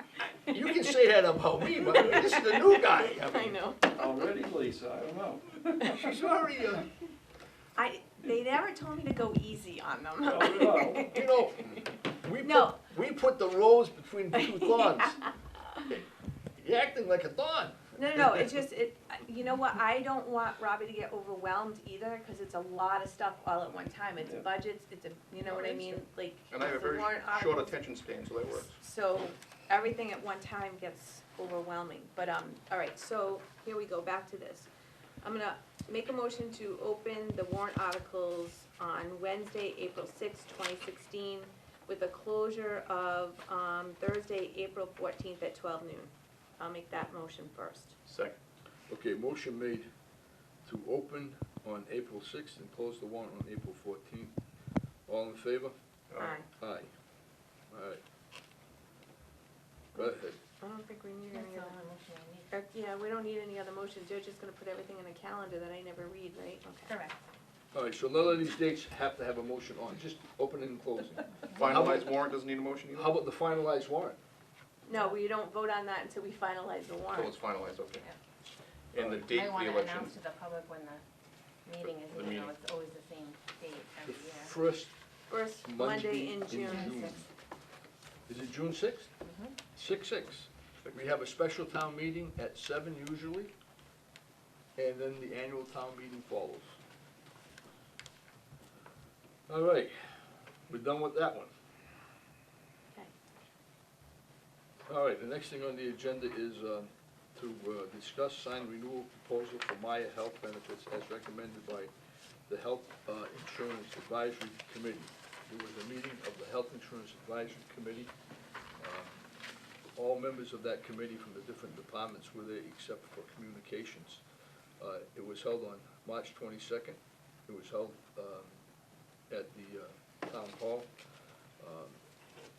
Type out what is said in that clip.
You can say that about me, but this is the new guy. I know, Already, Lisa, I don't know. She's already, uh, I, they never told me to go easy on them. No, no. Oh, you know, we put, No. we put the rose between the two thorns. You're acting like a thorn. No, no, no, it's just, it, you know what, I don't want Robbie to get overwhelmed either, cause it's a lot of stuff all at one time, it's Yeah. budgets, it's a, you know what I mean, like, And I have a it's the very warrant short articles. attention span, so that works. So, everything at one time gets overwhelming, but, um, all right, so, here we go, back to this. I'm gonna make a motion to open the warrant articles on Wednesday, April sixth, twenty sixteen, with a closure of, um, Thursday, April fourteenth at twelve noon. I'll make that motion first. Second. Okay, motion made to open on April sixth and close the warrant on April fourteenth. All in favor? Oh. Aye. Aye. All right. Go ahead. I don't think we need That's any the other, only motion I need. uh, yeah, we don't need any other motions, they're just gonna put everything in a calendar that I never read, right? Okay. Correct. All right, so none of these dates have to have a motion on, just opening and closing. Finalized warrant doesn't need a motion either? How about the finalized warrant? No, we don't vote on that until we finalize the So Oh, it's warrant. finalized, okay. Yeah. And the You date might of the wanna election, announce to the public when the meeting is, The even meeting. though it's always the same date The every year. first First Monday Monday in in June. June. Is it June sixth? Six, six. We have a special town meeting at seven usually, and then the annual town meeting follows. All right, we're done with that one. Okay. All right, the next thing on the agenda is uh, to uh, discuss signed renewal proposal for Maya Health Benefits as recommended by the Health uh, Insurance Advisory Committee. There was a meeting of the Health Insurance Advisory Committee. Um, All members of that committee from the different departments were there except for communications. Uh, It was held on March twenty-second. It was held um, Uh, at the uh, town hall. Um,